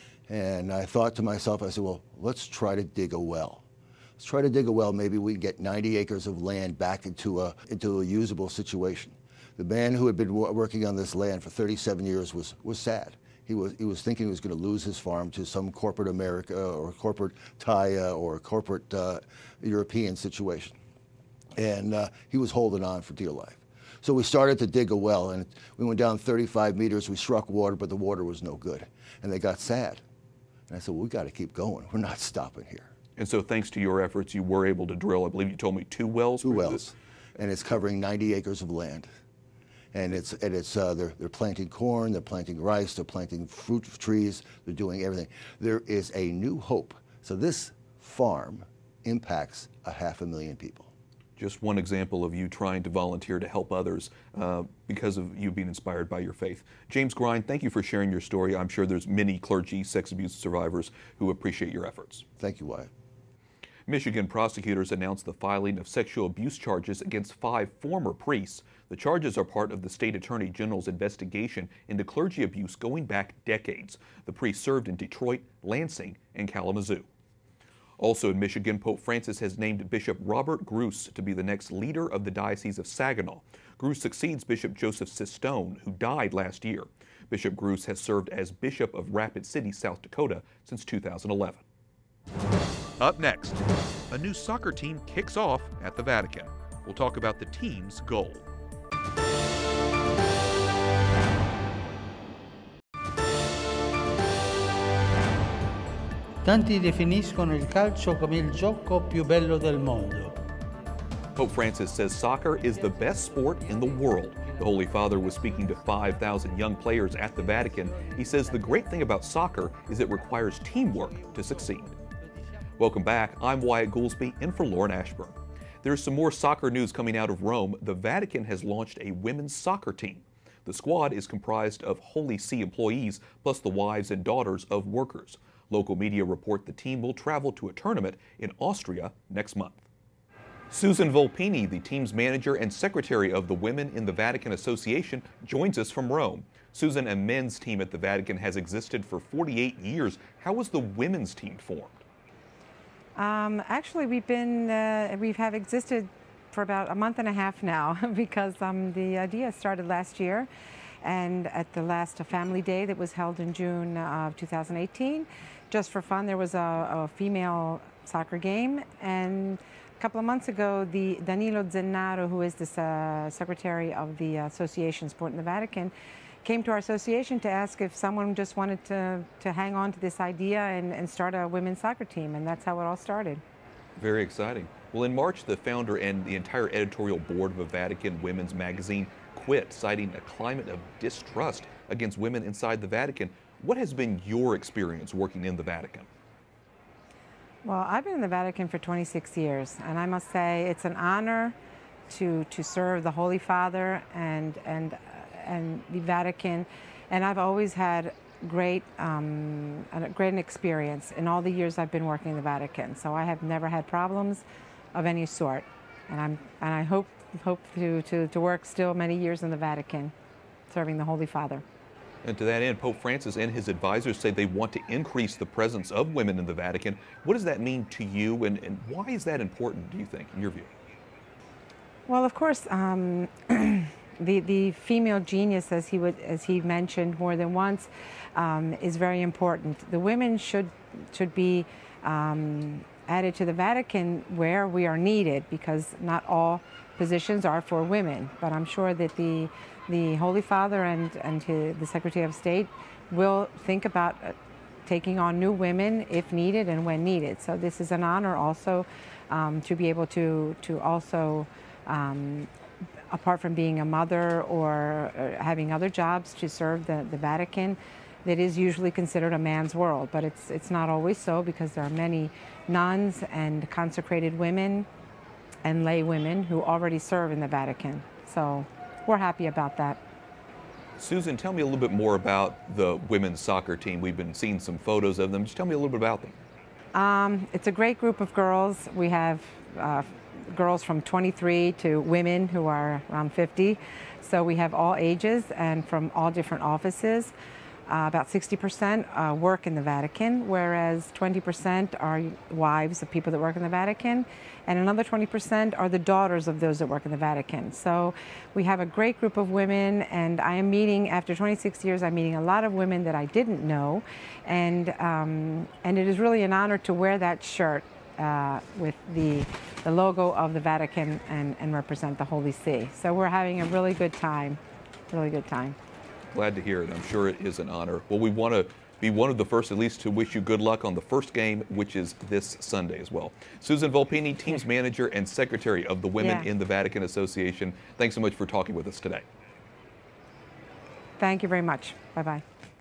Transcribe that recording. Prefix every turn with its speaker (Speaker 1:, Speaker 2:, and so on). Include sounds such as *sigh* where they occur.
Speaker 1: And I thought to myself, I said, well, let's try to dig a well. Let's try to dig a well. Maybe we can get 90 acres of land back into a, into a usable situation. The man who had been working on this land for 37 years was, was sad. He was, he was thinking he was going to lose his farm to some corporate America or corporate Thai uh, or corporate uh, European situation. And uh, he was holding on for dear life. So we started to dig a well, and we went down 35 meters. We struck water, but the water was no good. And they got sad. And I said, well, we got to keep going. We're not stopping here.
Speaker 2: And so, thanks to your efforts, you were able to drill, I believe you told me, two wells?
Speaker 1: Two wells. And it's covering 90 acres of land and it's and it's uh, they're they're planting corn, they're planting rice, they're planting fruit trees, they're doing everything. There is a new hope. So this farm impacts a half a million people.
Speaker 2: Just one example of you trying to volunteer to help others uh, because of you being inspired by your faith. James Grein, thank you for sharing your story. I'm sure there's many clergy sex abuse survivors who appreciate your efforts.
Speaker 1: Thank you, Wyatt.
Speaker 2: Michigan prosecutors announced the filing of sexual abuse charges against five former priests. The charges are part of the state attorney general's investigation into clergy abuse going back decades. The priests served in Detroit, Lansing, and Kalamazoo. Also in Michigan, Pope Francis has named Bishop Robert Gruss to be the next leader of the Diocese of Saginaw. Gruss succeeds Bishop Joseph Cistone, who died last year. Bishop Gruss has served as Bishop of Rapid City, South Dakota since 2011. Up next, a new soccer team kicks off at the Vatican. We'll talk about the team's goal.
Speaker 3: Tanti definiscono il calcio come il gioco più bello del mondo.
Speaker 2: Pope Francis says soccer is the best sport in the world. The Holy Father was speaking to 5,000 young players at the Vatican. He says the great thing about soccer is it requires teamwork to succeed. Welcome back. I'm Wyatt Goolsby in for Lauren Ashburn. There's some more soccer news coming out of Rome. The Vatican has launched a women's soccer team. The squad is comprised of Holy See employees plus the wives and daughters of workers. Local media report the team will travel to a tournament in Austria next month. Susan Volpini, the team's manager and secretary of the Women in the Vatican Association, joins us from Rome. Susan, a men's team at the Vatican has existed for 48 years. How was the women's team formed?
Speaker 4: Um, actually, we've been uh, we have existed for about a month and a half now *laughs* because um, the idea started last year, and at the last Family Day that was held in June of 2018, just for fun, there was a, a female soccer game and. A couple of months ago, the Danilo Zennaro, who is the uh, secretary of the Association Sport in the Vatican, came to our association to ask if someone just wanted to, to hang on to this idea and, and start a women's soccer team, and that's how it all started.
Speaker 2: Very exciting. Well, in March, the founder and the entire editorial board of a Vatican women's magazine quit, citing a climate of distrust against women inside the Vatican. What has been your experience working in the Vatican?
Speaker 4: Well, I've been in the Vatican for 26 years, and I must say it's an honor to, to serve the Holy Father and, and and the Vatican. And I've always had great, um, a great experience in all the years I've been working in the Vatican. So I have never had problems of any sort, and I'm and I hope hope to, to, to work still many years in the Vatican, serving the Holy Father.
Speaker 2: And to that end, Pope Francis and his advisors say they want to increase the presence of women in the Vatican. What does that mean to you, and, and why is that important, do you think, in your view?
Speaker 4: Well, of course, um, *clears throat* the, the female genius, as he, would, as he mentioned more than once, um, is very important. The women should, should be um, added to the Vatican where we are needed because not all positions are for women. But I'm sure that the, the Holy Father and, and the Secretary of State will think about uh, taking on new women if needed and when needed. So this is an honor also um, to be able to, to also um, apart from being a mother or uh, having other jobs to serve the, the Vatican, that is usually considered a man's world. But it's, it's not always so because there are many nuns and consecrated women and lay women who already serve in the Vatican. So we're happy about that.
Speaker 2: Susan, tell me a little bit more about the women's soccer team. We've been seeing some photos of them. Just tell me a little bit about them.
Speaker 4: Um, it's a great group of girls. We have uh, girls from 23 to women who are around 50. So we have all ages and from all different offices. Uh, about 60% uh, work in the Vatican, whereas 20% are wives of people that work in the Vatican, and another 20% are the daughters of those that work in the Vatican. So we have a great group of women, and I am meeting, after 26 years, I'm meeting a lot of women that I didn't know, and, um, and it is really an honor to wear that shirt uh, with the, the logo of the Vatican and, and represent the Holy See. So we're having a really good time, really good time.
Speaker 2: Glad to hear it. I'm sure it is an honor. Well, we want to be one of the first, at least, to wish you good luck on the first game, which is this Sunday as well. Susan Volpini, Teams Manager and Secretary of the Women
Speaker 4: Yeah.
Speaker 2: in the Vatican Association, thanks so much for talking with us today.
Speaker 4: Thank you very much. Bye bye.